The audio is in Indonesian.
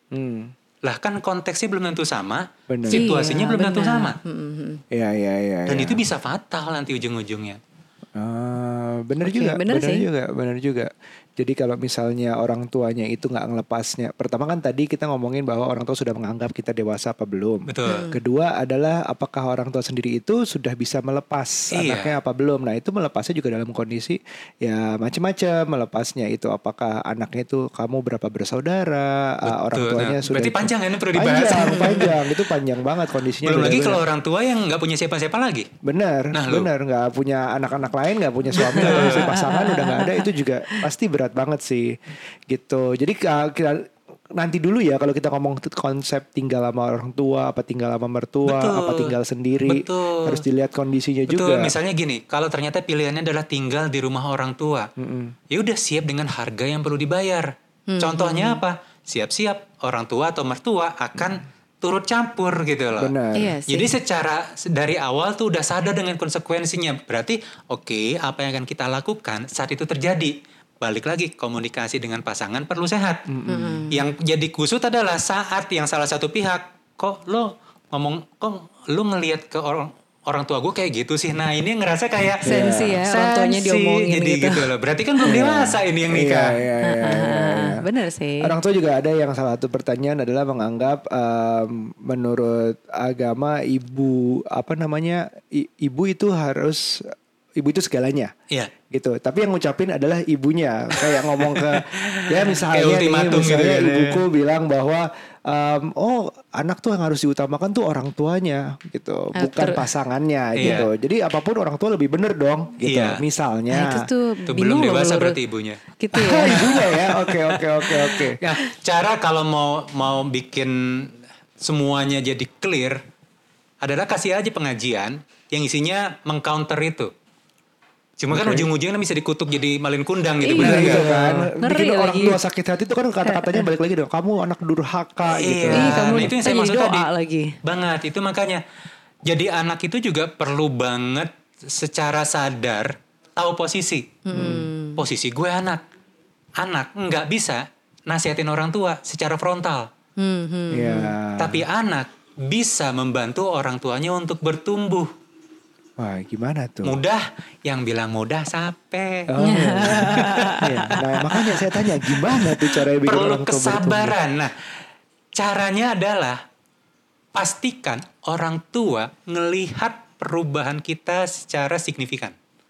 Hmm. Lah kan konteksnya belum tentu sama, Bener. Iya, situasinya belum tentu benar. sama. Mm-mm. Ya ya ya. Dan ya. itu bisa fatal nanti ujung-ujungnya. Ah, bener Oke, juga, bener bener, sih. juga, bener juga. Jadi kalau misalnya orang tuanya itu nggak ngelepasnya, pertama kan tadi kita ngomongin bahwa orang tua sudah menganggap kita dewasa apa belum. Hmm. Betul. Kedua adalah apakah orang tua sendiri itu sudah bisa melepas Iya. anaknya apa belum. Nah itu melepasnya juga dalam kondisi ya macam-macam melepasnya itu apakah anaknya itu kamu berapa bersaudara, ah, orang Betul. tuanya Nah, sudah berarti panjang ya, ini perlu dibahas. panjang, panjang itu panjang banget kondisinya. Belum lagi beda-beda. kalau orang tua yang nggak punya siapa-siapa lagi. Benar, Nah, lu. benar nggak punya anak-anak lain, nggak punya suami, nggak punya pasangan udah nggak ada itu juga pasti berat banget sih gitu. Jadi ka- kita nanti dulu ya kalau kita ngomong t- konsep tinggal sama orang tua, apa tinggal sama mertua, Betul. apa tinggal sendiri, Betul. harus dilihat kondisinya Betul, Iya juga. misalnya gini, kalau ternyata pilihannya adalah tinggal di rumah orang tua, ya udah siap dengan harga yang perlu dibayar. Contohnya apa? Siap-siap orang tua atau mertua akan turut campur gitu loh. Benar. Iya sih. Jadi secara dari awal tuh udah sadar dengan konsekuensinya. Berarti oke, apa yang akan kita lakukan saat itu terjadi. Balik lagi komunikasi dengan pasangan perlu sehat. Yang jadi kusut adalah saat yang salah satu pihak kok lo ngomong kok lo ngelihat ke orang orang tua gue kayak gitu sih. Nah, ini ngerasa kayak Sensi ya, orang tuanya sensi. diomongin jadi gitu. loh. Berarti kan belum dewasa ini yang nikah. Iya, iya, iya, iya, iya. Ah, Bener sih. Orang tua juga ada yang salah satu pertanyaan adalah menganggap em, menurut agama ibu apa namanya i- ibu itu harus ibu itu segalanya. Iya. gitu tapi yang ngucapin adalah ibunya kayak ngomong ke ya misalnya Kayak nih, ultimatum misalnya gitu kan, ibuku bilang bahwa em, oh anak tuh yang harus diutamakan tuh orang tuanya gitu Ah, bukan ter- pasangannya Iya. gitu jadi apapun orang tua lebih bener dong gitu Iya. Nah, misalnya itu tuh Itu bingung belum loh dewasa menurut- berarti ibunya. Gitu Ah, ya. ibunya ya oke oke oke oke Nah, cara kalau mau mau bikin semuanya jadi clear adalah kasih aja pengajian yang isinya mengcounter itu. Cuma kan ujung-ujungnya bisa dikutuk jadi malin kundang Iya. gitu, Bener benar gitu nggak? kan Ngeri Bikin orang lagi. tua sakit hati itu kan kata-katanya balik lagi dong Kamu anak durhaka gitu Iya, Ih, kamu nah, itu yang saya jadi maksud doa tadi. lagi. Banget, itu makanya. Jadi anak itu juga perlu banget secara sadar tahu posisi. Hmm. Posisi gue anak. Anak nggak bisa nasihatin orang tua secara frontal. Hmm, hmm. Iya Tapi anak bisa membantu orang tuanya untuk bertumbuh. Wah gimana tuh Mudah, yang bilang mudah sape. Oh. Iya. Nah, makanya saya tanya gimana tuh cara bikin orang tua Perlu bertumbuh? kesabaran. Nah, caranya adalah pastikan orang tua ngelihat perubahan kita secara signifikan.